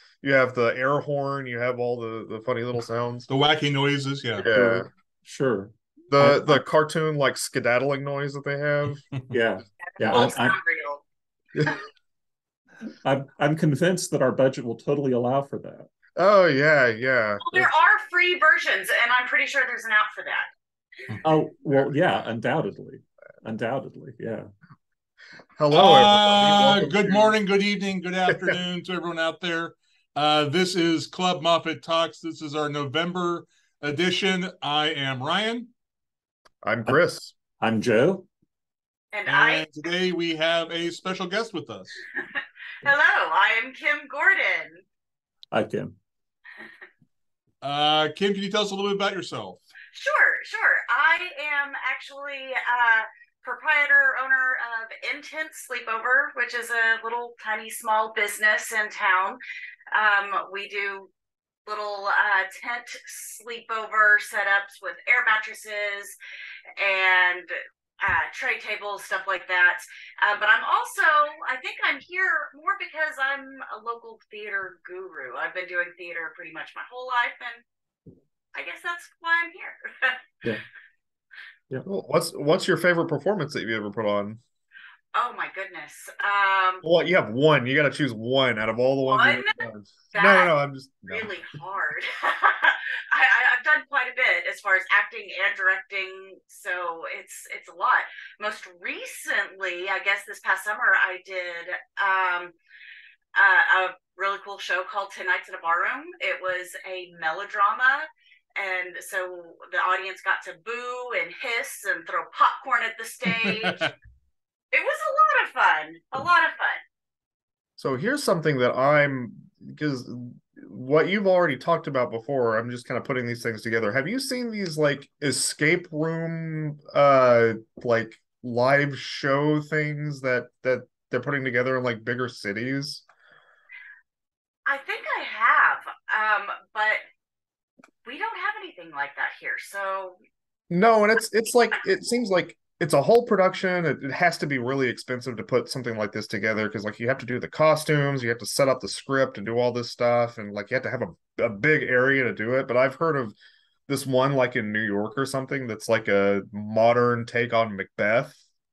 you have the air horn, you have all the the funny little sounds. the wacky noises, yeah. Yeah. Sure. The I- the cartoon like skedaddling noise that they have. Yeah. Yeah. Well, I, it's I, not real. I'm I'm convinced that our budget will totally allow for that. Oh yeah, yeah. Well, there are free versions, and I'm pretty sure there's an app for that. Oh well, yeah, undoubtedly, undoubtedly, yeah. Hello, Uh, good morning, good evening, good afternoon to everyone out there. Uh, this is Club Moffett Talks. This is our November edition. I am Ryan, I'm Chris. I'm Joe. And I, today we have a special guest with us. hello, I am Kim Gordon. Hi, Kim. Uh, Kim, can you tell us a little bit about yourself? Sure, sure. I am actually uh, proprietor, owner of Intent Sleepover, which is a little tiny small business in town. Um, we do little uh, tent sleepover setups with air mattresses and uh, tray tables, stuff like that. Uh, but I'm also, I think I'm here more because I'm a local theater guru. I've been doing theater pretty much my whole life, and I guess that's why I'm here. Well, What's what's your favorite performance that you ever put on? oh my goodness. Um, Well, you have one. You got to choose one out of all the ones. you've done. No, no, no. I'm just no. really hard. I, I, I've done quite a bit as far as acting and directing, so it's it's a lot. Most recently, I guess this past summer, I did um, uh, a really cool show called Ten Nights in a Barroom. It was a melodrama. And so the audience got to boo and hiss and throw popcorn at the stage. it was a lot of fun. A lot of fun. So here's something that I'm because what you've already talked about before, I'm just kind of putting these things together. Have you seen these like escape room uh like live show things that that they're putting together in like bigger cities? I think I have, um, but we don't have anything like that here. So No, and it's it's like it seems like it's a whole production. It, it has to be really expensive to put something like this together because like you have to do the costumes, you have to set up the script and do all this stuff, and like you have to have a, a big area to do it. But I've heard of this one like in New York or something that's like a modern take on Macbeth,